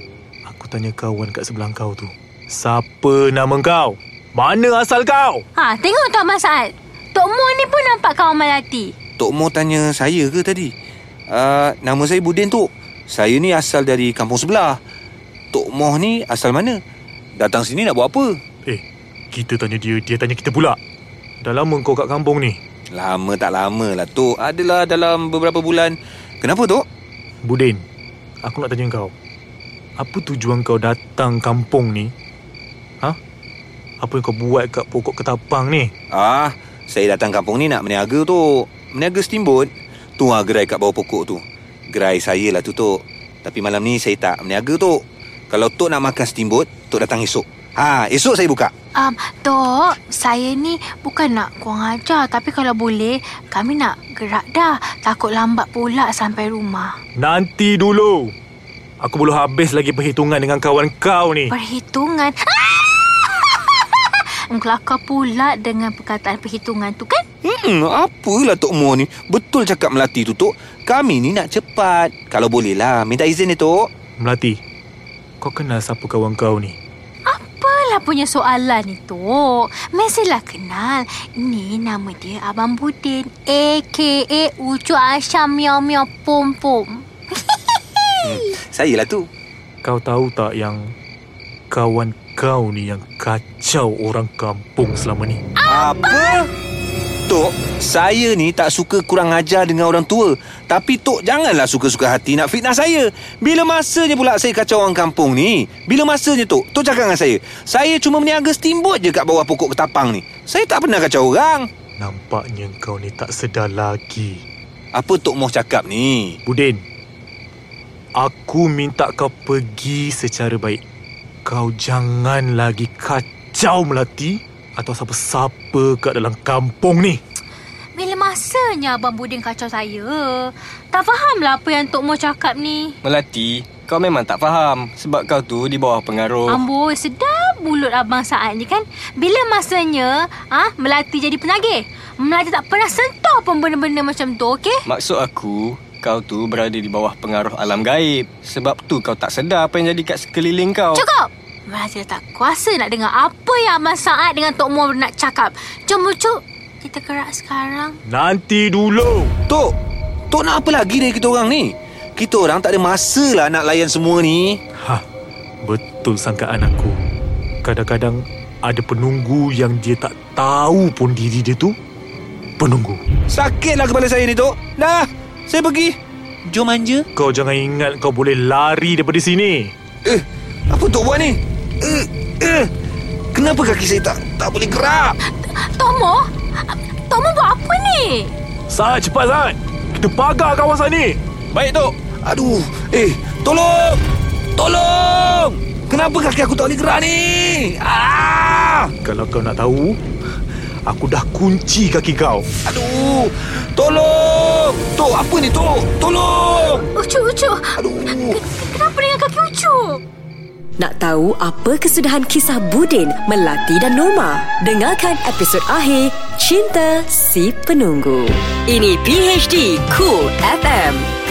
Aku tanya kawan kat sebelah kau tu Siapa nama kau? Mana asal kau? Ha, tengok Tok Mas Saad. Tok Mo ni pun nampak kawan Melati. Tok Mo tanya saya ke tadi? Uh, nama saya Budin Tok. Saya ni asal dari kampung sebelah. Tok Moh ni asal mana? Datang sini nak buat apa? Eh, kita tanya dia, dia tanya kita pula Dah lama kau kat kampung ni Lama tak lama lah Tok. Adalah dalam beberapa bulan. Kenapa Tok? Budin, aku nak tanya kau Apa tujuan kau datang kampung ni? Ha? Apa yang kau buat kat pokok ketapang ni? Ah, Saya datang kampung ni nak meniaga tu Meniaga steamboat Tu lah gerai kat bawah pokok tu Gerai saya lah tu Tok Tapi malam ni saya tak meniaga Tok Kalau Tok nak makan steamboat Tok datang esok Ha, esok saya buka Um, Tok, saya ni bukan nak kurang ajar tapi kalau boleh kami nak gerak dah. Takut lambat pula sampai rumah. Nanti dulu. Aku belum habis lagi perhitungan dengan kawan kau ni. Perhitungan. Em, Kelakar pula dengan perkataan perhitungan tu kan? Hmm, apalah Tok Mo ni Betul cakap Melati tu Tok Kami ni nak cepat Kalau boleh lah Minta izin dia Tok Melati, kau kenal siapa kawan kau ni? Apalah punya soalan ni, Tok? Mestilah kenal. Ni nama dia Abang Budin. A.K.A. Ucu Asyam Miau Miau Pom Pom. Saya lah tu Kau tahu tak yang kawan kau ni yang kacau orang kampung selama ni? Apa? Tok, saya ni tak suka kurang ajar dengan orang tua. Tapi Tok janganlah suka-suka hati nak fitnah saya. Bila masanya pula saya kacau orang kampung ni? Bila masanya Tok? Tok cakap dengan saya. Saya cuma meniaga steamboat je kat bawah pokok ketapang ni. Saya tak pernah kacau orang. Nampaknya kau ni tak sedar lagi. Apa Tok Moh cakap ni? Budin, aku minta kau pergi secara baik. Kau jangan lagi kacau Melati atau siapa-siapa kat dalam kampung ni. Bila masanya Abang Budin kacau saya? Tak fahamlah apa yang Tok Mo cakap ni. Melati, kau memang tak faham sebab kau tu di bawah pengaruh. Oh. Amboi, sedap mulut Abang Saat ni kan. Bila masanya, ah ha, Melati jadi penagih. Melati tak pernah sentuh pun benda-benda macam tu, okey? Maksud aku, kau tu berada di bawah pengaruh alam gaib. Sebab tu kau tak sedar apa yang jadi kat sekeliling kau. Cukup! Melati dah tak kuasa nak dengar apa yang Abang Saat dengan Tok Mo nak cakap. Jom, Ucu. Kita gerak sekarang. Nanti dulu. Tok, Tok nak apa lagi dari kita orang ni? Kita orang tak ada masa lah nak layan semua ni. Hah, Ha, betul sangkaan aku. Kadang-kadang ada penunggu yang dia tak tahu pun diri dia tu penunggu. Sakitlah lah kepala saya ni Tok. Dah, saya pergi. Jom anja. Kau jangan ingat kau boleh lari daripada sini. Eh, apa Tok buat ni? Eh, eh. Kenapa kaki saya tak tak boleh gerak? Tok Mo? Tok Mo buat apa ni? Saat cepat Saat. Kita pagar kawasan ni. Baik, Tok. Aduh, eh, tolong! Tolong! Kenapa kaki aku tak boleh gerak ni? Ah! Kalau kau nak tahu, aku dah kunci kaki kau. Aduh! Tolong! Tok, apa ni Tok? Tolong! Ucu, Ucu. Aduh! Kenapa dengan kaki Ucu? Nak tahu apa kesudahan kisah Budin, Melati dan Norma? Dengarkan episod akhir Cinta Si Penunggu. Ini PHD Cool FM.